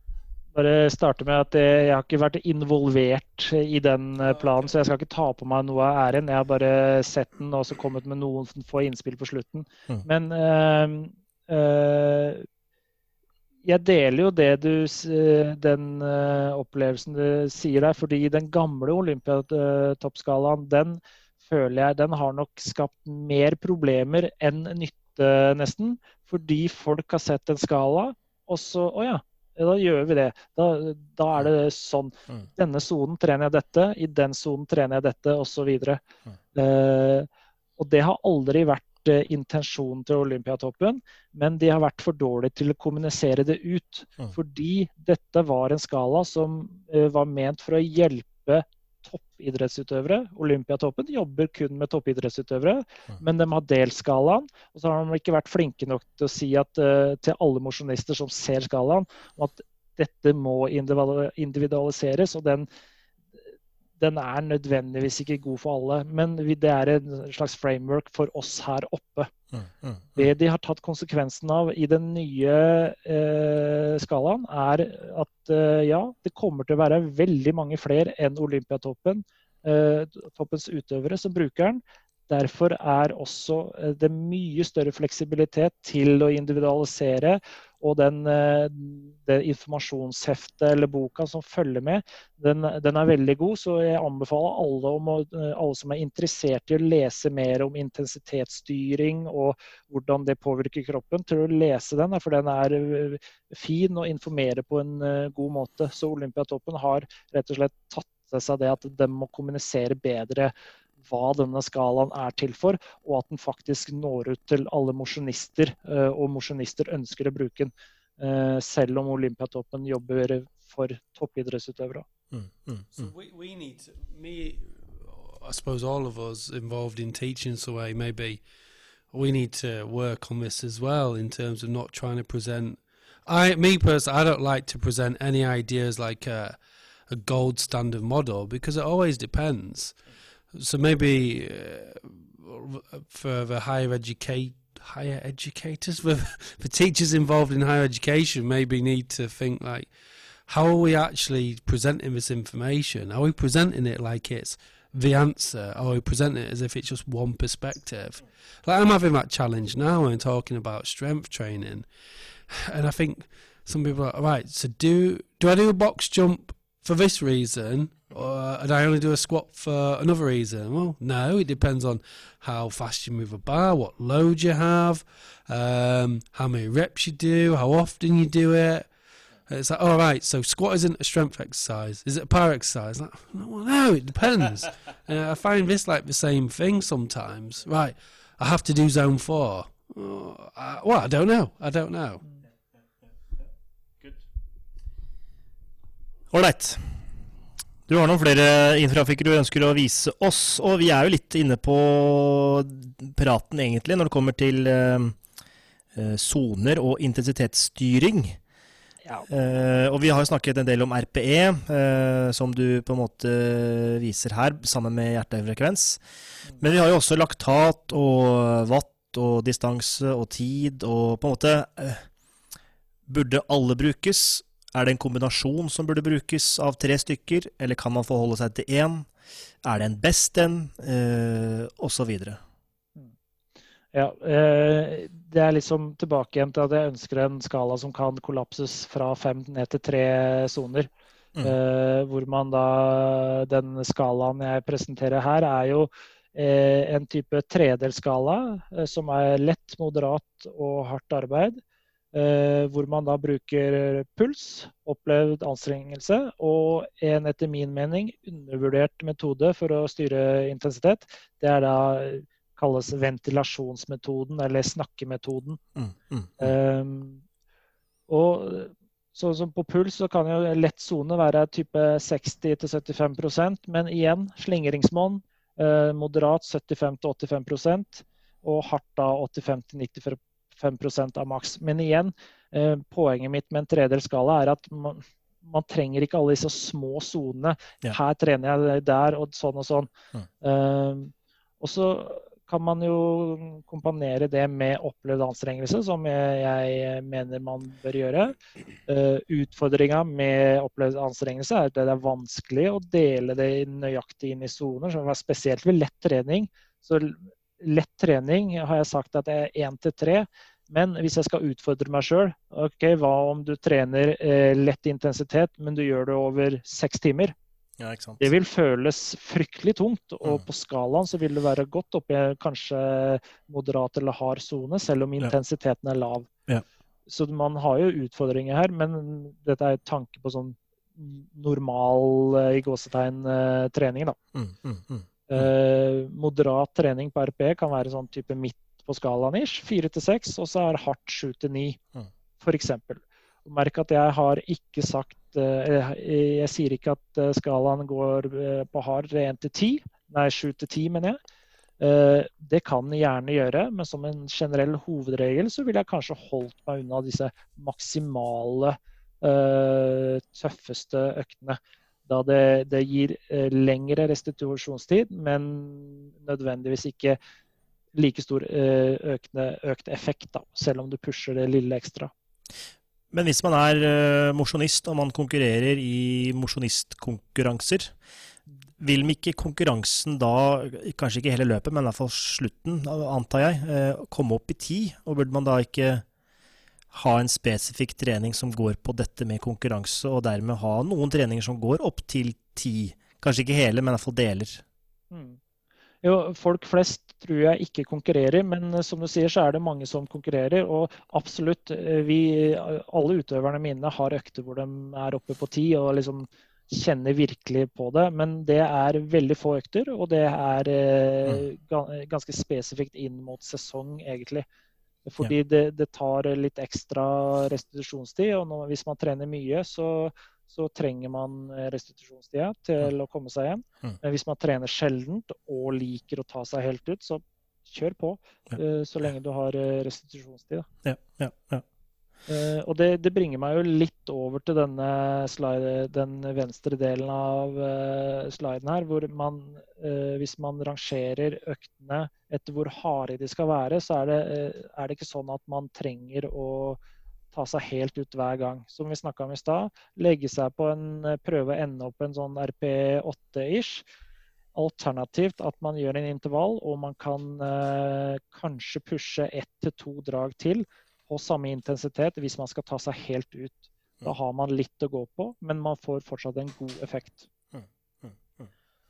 Bare starte med at eh, jeg har ikke vært involvert i den eh, planen, så jeg skal ikke ta på meg noe av æren. Jeg har bare sett den og så kommet med noen få innspill på slutten. Mm. Men eh, eh, jeg deler jo det du, den opplevelsen du sier der. Fordi den gamle Olympiatoppskalaen, den føler jeg den har nok skapt mer problemer enn nytte, nesten. Fordi folk har sett en skala, og så Å ja, da gjør vi det. Da, da er det sånn. Mm. Denne sonen trener jeg dette, i den sonen trener jeg dette, osv. Mm. Eh, og det har aldri vært eh, intensjonen til Olympiatoppen, men de har vært for dårlige til å kommunisere det ut. Mm. Fordi dette var en skala som eh, var ment for å hjelpe toppidrettsutøvere. Olympiatoppen jobber kun med toppidrettsutøvere, mm. men de har delt skalaen. Og så har de ikke vært flinke nok til å si at, uh, til alle mosjonister som ser skalaen, at dette må individualiseres. og den den er nødvendigvis ikke god for alle, men det er en slags framework for oss her oppe. Mm, mm, mm. Det de har tatt konsekvensen av i den nye eh, skalaen, er at eh, ja, det kommer til å være veldig mange flere enn Olympiatoppen, eh, toppens utøvere, som bruker den. Derfor er også eh, det mye større fleksibilitet til å individualisere og den, den informasjonsheftet eller boka som følger med, den, den, er veldig god. Så jeg anbefaler alle, å, eh, alle, som er interessert i å lese mer om intensitetsstyring og hvordan det påvirker kroppen, til å lese den. For den er eh, fin og informerer på en god måte. Så Olympiatoppen har rett og slett tatt seg det at de må kommunisere bedre hva denne skalaen er til for, og at den faktisk når ut til alle mosjonister, eh, og mosjonister ønsker å bruke den. Eh, selv om Olympiatoppen jobber for toppidrettsutøvere. Mm, mm, mm. So we, we need to, me, I suppose all of us involved in teaching so maybe we need to work on this as well in terms of not trying to present I me personally I don't like to present any ideas like a, a gold standard model because it always depends. So maybe uh, for the higher educate higher educators, for, for teachers involved in higher education, maybe need to think like, how are we actually presenting this information? Are we presenting it like it's the answer, or are we presenting it as if it's just one perspective? Like I'm having that challenge now when talking about strength training, and I think some people are right. So do do I do a box jump for this reason, or, and I only do a squat for another reason? Well, no, it depends on how fast you move a bar, what load you have, um, how many reps you do, how often you do it. It's like, all right, so squat isn't a strength exercise. Is it a power exercise? Like, well, no, it depends. uh, I find this like the same thing sometimes. Right, I have to do zone four. Oh, I, well, I don't know. I don't know. Ålreit. Du har noen flere infrafikker du ønsker å vise oss, og vi er jo litt inne på praten egentlig når det kommer til eh, eh, soner uh, og intensitetsstyring. Ja. Uh, og vi har jo snakket en del om RPE, uh, som du på en måte viser her, sammen med hjertefrekvens. Men vi har jo også laktat og watt og distanse og tid, og på en måte Burde alle brukes? Er det en kombinasjon som burde brukes av tre stykker, eller kan man forholde seg til én? Er det en best en? Eh, Osv. Ja, eh, det er liksom tilbake igjen til at jeg ønsker en skala som kan kollapses fra fem ned til tre soner. Mm. Eh, hvor man da Den skalaen jeg presenterer her, er jo eh, en type tredelsskala eh, som er lett, moderat og hardt arbeid. Eh, hvor man da bruker puls, opplevd anstrengelse, og en etter min mening undervurdert metode for å styre intensitet. Det er da kalles ventilasjonsmetoden, eller snakkemetoden. Mm, mm, mm. Um, og sånn som på puls så kan jo lett sone være type 60-75% men igjen slingringsmonn. Eh, moderat 75-85 og hardt da 85-95 5% av maks. Men igjen, eh, poenget mitt med en tredelt skala er at man, man, trenger ikke alle disse små sonene. Ja. Her trener jeg der, og sånn og sånn. Mm. Uh, og så kan man jo kompanere det med opplevd anstrengelse, som jeg, jeg mener man bør gjøre. Uh, Utfordringa med opplevd anstrengelse er at det er vanskelig å dele det nøyaktig inn i soner, spesielt ved lett trening. Så lett trening har jeg sagt at det er én til tre. Men hvis jeg skal utfordre meg sjøl, okay, hva om du trener eh, lett intensitet, men du gjør det over seks timer? Ja. Det vil føles fryktelig tungt, og Mm. på skalaen så vil det være godt oppi kanskje moderat eller hard sone, selv om Ja. intensiteten er lav. Ja. Så man har jo utfordringer her, men dette er tanke på sånn normal eh, i gåsetegn eh, trening, da. Mm, mm, mm. Eh, moderat trening på RP kan være sånn type midt på skalaen ish, fire til seks, og så er hardt sju til ni, Mm. f.eks. Merk at jeg har ikke sagt eh, Jeg, jeg sier ikke at eh, skalaen går eh, på hard 1 til 10, nei 7 til 10, mener jeg. Eh, Det kan gjerne gjøre, men som en generell hovedregel så ville jeg kanskje holdt meg unna disse maksimale eh, tøffeste øktene. Da det, det gir eh, lengre restitusjonstid, men nødvendigvis ikke like stor eh, økende, økt effekt, da, selv om du pusher det lille ekstra. Men hvis man er uh, mosjonist og man konkurrerer i mosjonistkonkurranser, vil ikke konkurransen da, kanskje ikke hele løpet, men i hvert fall slutten, antar jeg, eh, komme opp i tid? Og burde man da ikke ha en spesifikk trening som går på dette med konkurranse, og dermed ha noen treninger som går opp til ti? Kanskje ikke hele, men i hvert fall deler. Mm. Jo, folk flest tror jeg ikke konkurrerer, men som du sier, så er det mange som konkurrerer. Og absolutt, eh, vi, alle utøverne mine har økter hvor de er oppe på ti og liksom kjenner virkelig på det. Men det er veldig få økter, og det er eh, ganske spesifikt inn mot sesong, egentlig. Fordi det, det tar litt ekstra restitusjonstid, og når, hvis man trener mye, så, så trenger man eh, restitusjonstida til å komme seg hjem. Mm. Men hvis man trener sjeldent og liker å ta seg helt ut, så kjør på. Ja. eh, Så lenge du har eh, restitusjonstid. Ja, ja, ja. Eh, Og det, det bringer meg jo litt over til denne slide, den venstre delen av uh, sliden her, hvor man, hvis man rangerer øktene etter hvor harde de skal være, så er det, er det ikke sånn at man trenger å ta seg helt ut hver gang. Som vi snakka om i stad, legge seg på en eh, prøve å ende opp en sånn RP8-ish. Alternativt at man gjør en intervall, og man kan eh, kanskje pushe ett til to drag til på samme intensitet hvis man skal ta seg helt ut. Da har man litt å gå på, men man får fortsatt en god effekt.